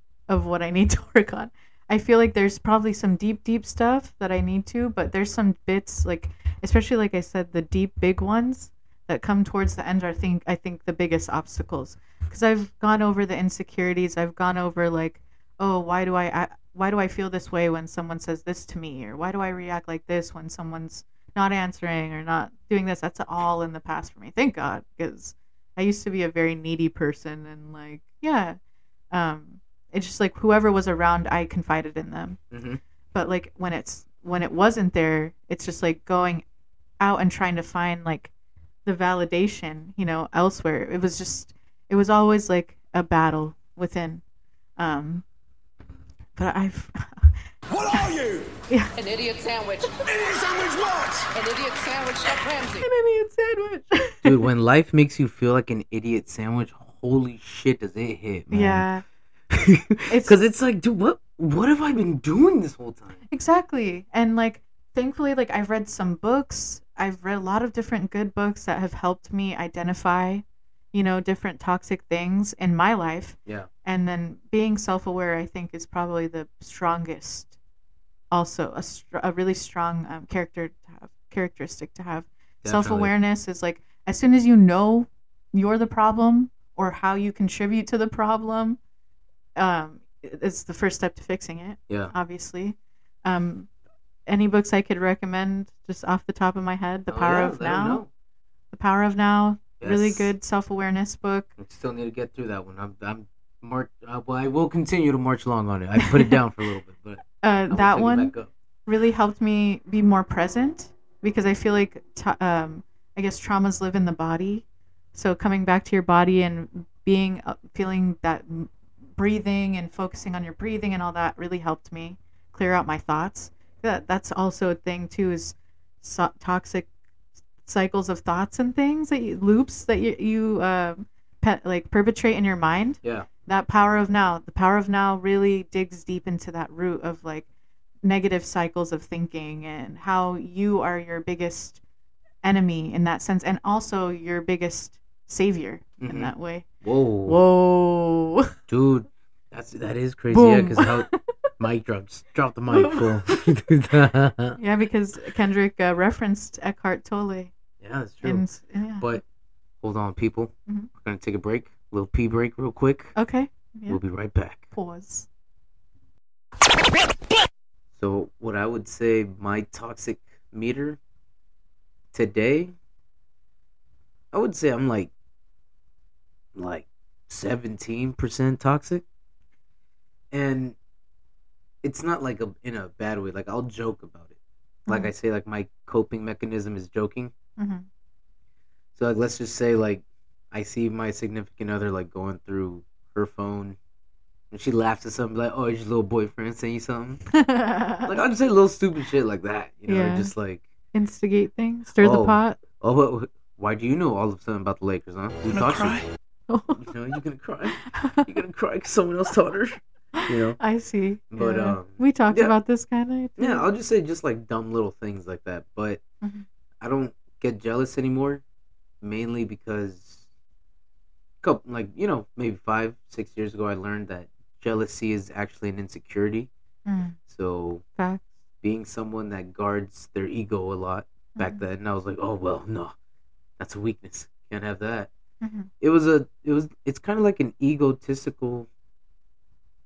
of what I need to work on. I feel like there's probably some deep, deep stuff that I need to, but there's some bits, like, especially like I said, the deep, big ones that come towards the end are, I think, I think the biggest obstacles. Because I've gone over the insecurities. I've gone over, like, oh, why do I, I, why do I feel this way when someone says this to me? Or why do I react like this when someone's not answering or not doing this? That's all in the past for me. Thank God. Because I used to be a very needy person and like yeah, um, it's just like whoever was around, I confided in them. Mm-hmm. But like when it's when it wasn't there, it's just like going out and trying to find like the validation, you know, elsewhere. It was just it was always like a battle within. Um, but I've What are you? An idiot sandwich. Idiot sandwich what? An idiot sandwich, Chef Ramsay. an idiot sandwich. Dude, when life makes you feel like an idiot sandwich, holy shit, does it hit, man? yeah, Because it's like, dude, what what have I been doing this whole time? Exactly. And like thankfully like I've read some books. I've read a lot of different good books that have helped me identify, you know, different toxic things in my life. Yeah. And then being self-aware I think is probably the strongest also a, str- a really strong um, character to have characteristic to have. Self-awareness is like as soon as you know you're the problem or how you contribute to the problem um it's the first step to fixing it Yeah. obviously. Um, any books I could recommend just off the top of my head? The Oh, Power yeah, of Now. The Power of Now. Really good self awareness book. I still need to get through that one. I'm, I'm march. Uh, well, I will continue to march along on it. I put it down for a little bit, but Uh, that one really helped me be more present because I feel like t- um, I guess traumas live in the body. So coming back to your body and being uh, feeling that breathing and focusing on your breathing and all that really helped me clear out my thoughts. That that's also a thing too is so- toxic cycles of thoughts and things that you, loops that you you uh, pe- like perpetrate in your mind Yeah. that power of now the power of now really digs deep into that root of like negative cycles of thinking and how you are your biggest enemy in that sense and also your biggest savior Mhm. in that way Whoa. whoa Dude, that's that is crazy. Boom. Yeah, because how mic drops. Drop the mic, yeah because kendrick uh, referenced eckhart tolle yeah, that's true. and yeah. But hold on, people. Mhm. We're gonna take a break. little pee break, real quick. okay yeah. We'll be right back. pause So, what I would say my toxic meter today, I would say I'm like, like 17% toxic. And it's not like a, in a bad way. Like, I'll joke about it. Like Mhm. I say, like, my coping mechanism is joking. Hmm So, like, let's just say, like, I see my significant other, like, going through her phone. And she laughs at something like, oh, it's your little boyfriend saying something. Like I'll just say little stupid shit like that, you know, Yeah. just like, instigate things stir the Oh. pot oh, what, what- why do you know all of a sudden about the Lakers, huh? Who Gonna taught cry? you? You know, you're gonna cry. You're gonna cry because someone else taught her. You know. I see. But, Yeah. um, we talked yeah. about this kind of. Yeah, I'll just say just like dumb little things like that. But Mhm. I don't get jealous anymore, mainly because couple like you know maybe five six years ago, I learned that jealousy is actually an insecurity. Mm, So facts. being someone that guards their ego a lot back Mhm. then, I was like, oh well, no, that's a weakness. Can't have that. Mhm. It was a it was it's kind of like an egotistical